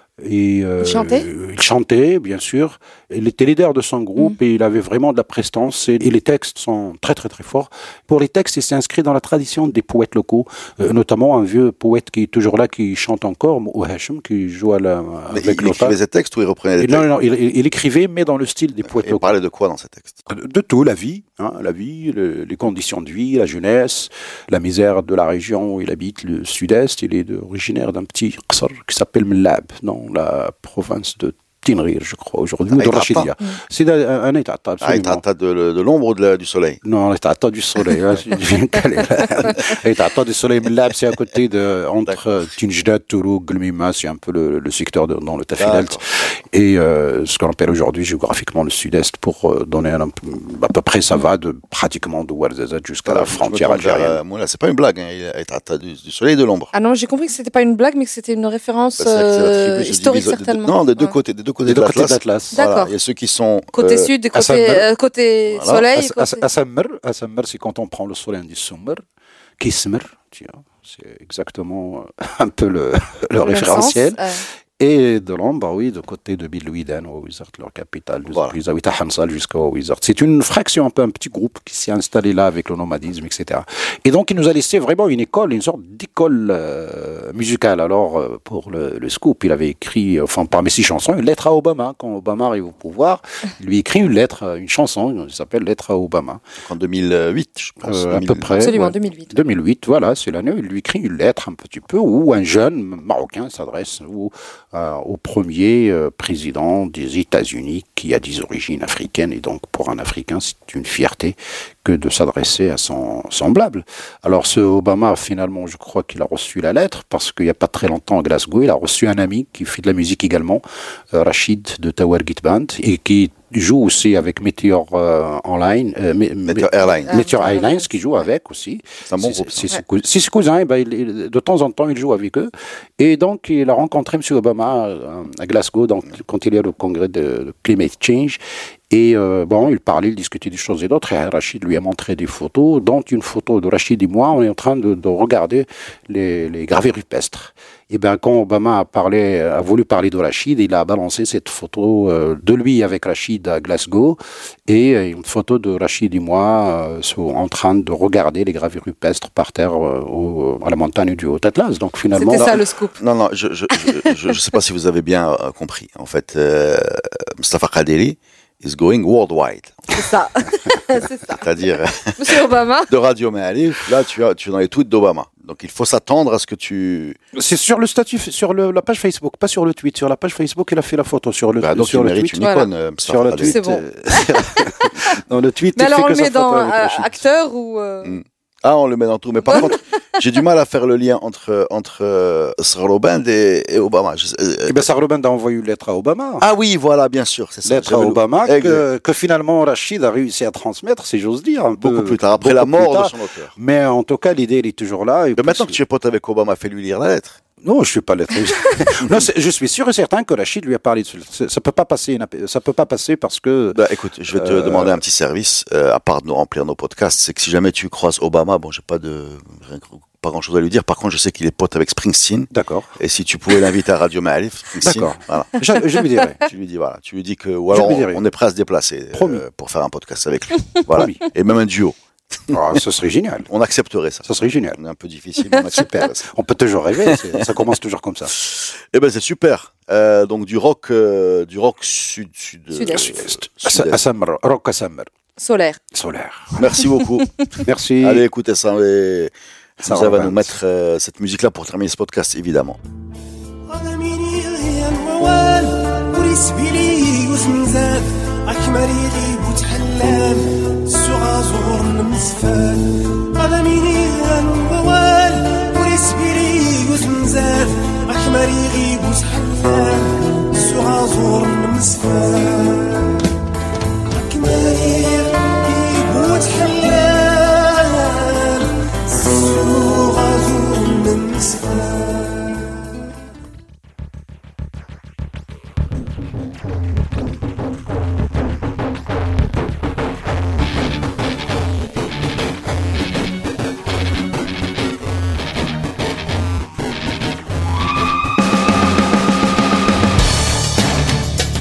Et euh, Il chantait euh, il chantait, bien sûr. Il était leader de son groupe Mm. et il avait vraiment de la prestance. Et, et les textes sont très, très, très forts. Pour les textes, il s'est inscrit dans la tradition des poètes locaux, euh, notamment un vieux poète qui est toujours là, qui chante encore, Mou Hachem, qui joue à la, Mais avec il l'OTA. écrivait ses textes ou il reprenait les Et Non, textes non, non, il, il- il écrivait, mais dans le style des poètes Et il locaux. parlait de quoi dans ses textes De tout, la vie, hein, la vie, le- les conditions de vie, la jeunesse, la misère de la région où il habite, le sud-est. Il est originaire d'un petit qsar qui s'appelle Mlab, dans la province de 60 rires, je crois, aujourd'hui, Ah, ou de Aït Atta. Rachidia. C'est un un Aït Atta, Ah, il absolument. traite de, de l'ombre ou de la- du soleil Non, Aït Atta du soleil. hein, je viens de caler, là. Aït Atta du soleil, mais là, c'est à côté de, entre euh, Tinjda, Toulouse, Gulmima, c'est un peu le, le secteur de- dans le Tafilalt. D'accord. Et euh, ce qu'on appelle aujourd'hui géographiquement le sud-est, pour euh, donner un, à peu près, ça va de pratiquement de Ouarzazate jusqu'à la Je me frontière tourne vers, algérienne. euh, Moula, c'est pas une blague, hein, il est traite du, du soleil et de l'ombre. Ah non, j'ai compris que c'était pas une blague, mais que c'était une référence Bah, c'est vrai que c'est la euh, tribu, je historique divise- de- certainement. Non, des deux Ouais. côtés, des deux côtés Des de deux côtés l'Atlas. d'Atlas. D'accord. Voilà, il y a ceux qui sont Côté euh, sud et à côté, Saint-Malo. euh, côté Voilà. soleil. et As- As- côté- Asammer, Asammer, c'est quand on prend le soleil du Sommer, Kismer, tu vois, c'est exactement euh, un peu le, le le référentiel. sens, euh, Et de l'ombre, oui, de côté de Bilouidan, Ouizart, leur capitale, de Voilà. Zawiza, Hansal jusqu'à Ouizart. C'est une fraction, un peu un petit groupe qui s'est installé là avec le nomadisme, etc. Et donc, il nous a laissé vraiment une école, une sorte d'école euh, musicale. Alors, euh, pour le, le scoop, il avait écrit, euh, enfin, parmi six chansons, une lettre à Obama. Quand Obama arrive au pouvoir, il lui écrit une lettre, euh, une chanson, qui s'appelle Lettre à Obama. en 2008, je pense. Euh, à 2000. peu près. Absolument, ouais. 2008. 2008, voilà, c'est l'année où il lui écrit une lettre un petit peu où un jeune marocain s'adresse au, euh, au premier euh, président des États-Unis qui a des origines africaines et donc pour un Africain c'est une fierté que de s'adresser à son semblable. Alors ce Obama finalement je crois qu'il a reçu la lettre parce qu'il n'y a pas très longtemps à Glasgow il a reçu un ami qui fait de la musique également, euh, Rachid de Tower Git Band et qui joue aussi avec Meteor euh, Online, euh, Mé- Meteor Airlines. Ah, Meteor Meteor Airlines Airlines. qui joue avec aussi. C'est un bon groupe, C'est ses cous- c'est ses cousins, eh ben, il- il- de temps en temps, il joue avec eux. Et donc, il a rencontré M. Obama euh, à Glasgow donc, quand il y a le congrès de, de Climate Change. Et euh, bon, il parlait, il discutait des choses et d'autres. Et Rachid lui a montré des photos, dont une photo de Rachid et moi, on est en train de, de regarder les, les gravés rupestres. Et bien, Eh ben, quand Obama a, parlé, a voulu parler de Rachid, il a balancé cette photo euh, de lui avec Rachid à Glasgow et euh, une photo de Rachid et moi euh, sont en train de regarder les gravures rupestres par terre euh, au- à la montagne du Haut-Atlas. Donc finalement, C'était ça le scoop. Non, non, je je, je, je, je sais pas si vous avez bien euh, compris. En fait, euh, Mustafa Kadeli is going worldwide. C'est ça. c'est ça. C'est-à-dire, Monsieur Obama. de Radio Maalif, là, tu, as, tu es dans les tweets d'Obama. Donc, il faut s'attendre à ce que tu... c'est sur le statut, sur le- la page Facebook, pas sur le tweet. Sur la page Facebook, il a fait la photo sur le, Bah, donc, sur il le mérite tweet. une voilà. icône, euh, Mustafa Sur le Kadeli. tweet. C'est bon. euh, dans le tweet, Mais il alors fait on que le sa met dans photo avec euh, Rachid. acteur ou euh, Mm. Ah, on le met dans tout. Mais par contre, j'ai du mal à faire le lien entre, entre euh, Sraroband et, et Obama. Je sais- euh, Eh ben, Sarlobin a envoyé une lettre à Obama. ah oui, voilà, bien sûr, c'est ça. lettre à J'avais le- Obama Exact. que, que finalement Rachid a réussi à transmettre, si j'ose dire. un peu- Beaucoup plus tard, après la beaucoup plus mort de tard. son auteur. Mais en tout cas, l'idée, elle est toujours là. Et Mais puis, maintenant que tu es pote avec Obama, fais-lui lire la lettre. Non, je suis pas lettré. non, c'est- je suis sûr et certain que Rachid lui a parlé de ça. Ça peut pas passer, inap- ça peut pas passer parce que Bah, écoute, je vais te Euh, demander un petit service, euh, à part de nous remplir nos podcasts, c'est que si jamais tu croises Obama, bon, j'ai pas de, rien- pas grand chose à lui dire. Par contre, je sais qu'il est pote avec Springsteen. D'accord. Et si tu pouvais l'inviter à Radio Maalif, Springsteen, D'accord. voilà. Je, je lui dirai. Tu lui dis, voilà. Tu lui dis que, ou alors, lui dirai. on est prêt à se déplacer, euh, Promis. pour faire un podcast avec lui. Voilà. Promis. Et même un duo. Ah, ce serait génial. On accepterait ça. Ça serait génial. On est un peu difficile, mais on accepterait ça. On peut toujours rêver. c'est- Ça commence toujours comme ça. Eh ben, c'est super. Euh, donc, du rock, euh, du rock sud, sud, Sud-est. euh, Sud-est. sud-est. Assamr, Rock Assamr, solaire solaire. Merci beaucoup. Merci. Allez, écoutez ça. Et... Ça Hamza va revient. nous mettre euh, cette musique-là pour terminer ce podcast, évidemment. قدمي لي موال ورسبي لي وزمزان أكمري لي وتحلان السعى زور المسفال قدمي لي موال ورسبي لي وزمزان أكمري لي وتحلان السعى زور المسفال كمارير يبوت حلال السوغة زور المسفال